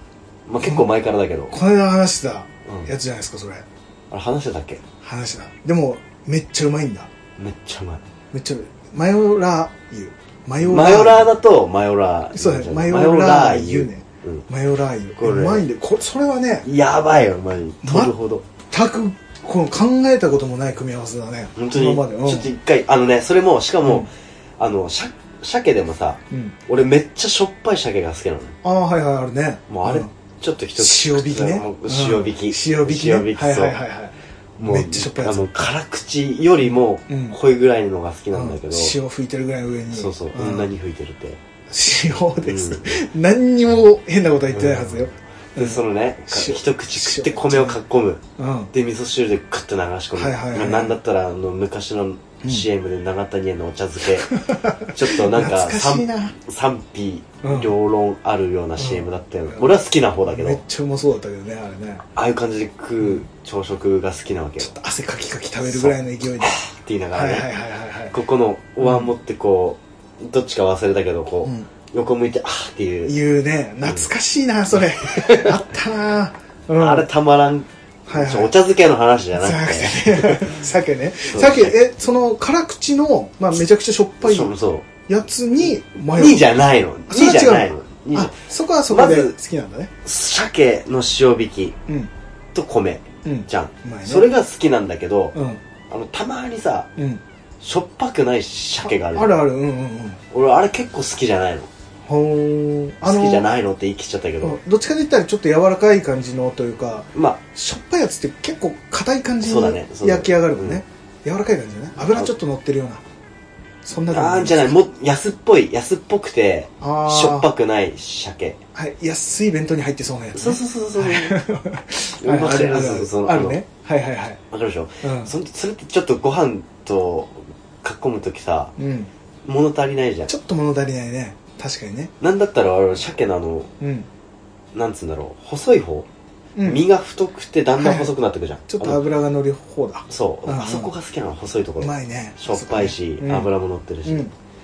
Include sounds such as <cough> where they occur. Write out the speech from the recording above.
まあ、結構前からだけど、この間話してたうんやつじゃないですかそれあれ話してたっけ話してたでもめっちゃうまいんだめっちゃうまいめっちゃうマヨラー油ママヨラーだとマヨラーそうだねマヨラー油ねマヨラー油これうまいんでこそれはねうん、やばいよマジ取るほど全くこの考えたこともない組み合わせだね本当に、今までうんちょっと一回あのねそれもしかも、うんあのしゃ鮭でもさうん俺めっちゃしょっぱい鮭が好きなのああはいはいあるねもうあれ、んちょっと一つ塩引きねもううん塩引き、塩引きね塩引きはいそうはいはいはいもうめっちゃしょっぱいやつあの辛口よりもうん濃いぐらいのが好きなんだけど、うん塩吹いてるぐらいの上にそうそう、ん女に吹いてるって塩です、何にも変なことは言ってないはずよ、うんでそのねか塩一口食って米をかっこむうんで味噌汁でクッと流し込む、はいはいはいなんだったらあの昔の CM で永谷園のお茶 <laughs> 漬け、ちょっとなんか懐かしいな賛賛否うん両論あるような CM だったよ、うん俺は好きな方だけどめっちゃうまそうだったけどねあれねああいう感じで食う朝食が好きなわけよちょっと汗かきかき食べるぐらいの勢いでって言いながらはいね、はいはいはいはいここのお椀持ってこうどっちか忘れたけどこう、うん横向いてあーっていう、言うね懐かしいなそ <laughs> れあったなうんあれたまらん、はいはいちょお茶漬けの話じゃなくてじゃなくてね鮭 <laughs> ねう鮭えその辛口の、まあ、めちゃくちゃしょっぱいそうそやつにマうヨ2じゃないのそれ2は違うじゃないの二じゃあそこはそこでま好ずきなんだね鮭の塩引きうんと米うんじゃん、うまいねそれが好きなんだけど、うんあのたまにさうんしょっぱくない鮭があるあるあるうんうんうん俺あれ結構好きじゃないの、ほーあの好きじゃないのって言い切っちゃったけど、うんどっちかで言ったらちょっと柔らかい感じのというかまあしょっぱいやつって結構硬い感じそうにだねそうだね焼き上がるもんね柔らかい感じだね油ちょっと乗ってるようなそんなあ感ーじゃないもっ安っぽい安っぽくてあーしょっぱくない鮭はい安い弁当に入ってそうなやつそうねそうそう <laughs> そうはういまあくるやあるそうそうるあるねはいはいはいわかるでしょうんそんそれってちょっとご飯と囲む時さうん物足りないじゃんちょっと物足りないね確かにねなんだったら俺鮭のあのうんなんつうんだろう細い方、うん身が太くてだんだん細くなってくじゃん、 <laughs> ちょっとあの油が乗る方だそう、うんうんあそこが好きなの細いとこうろまいねしょっぱいし、そうだね油も乗ってるし、うんうん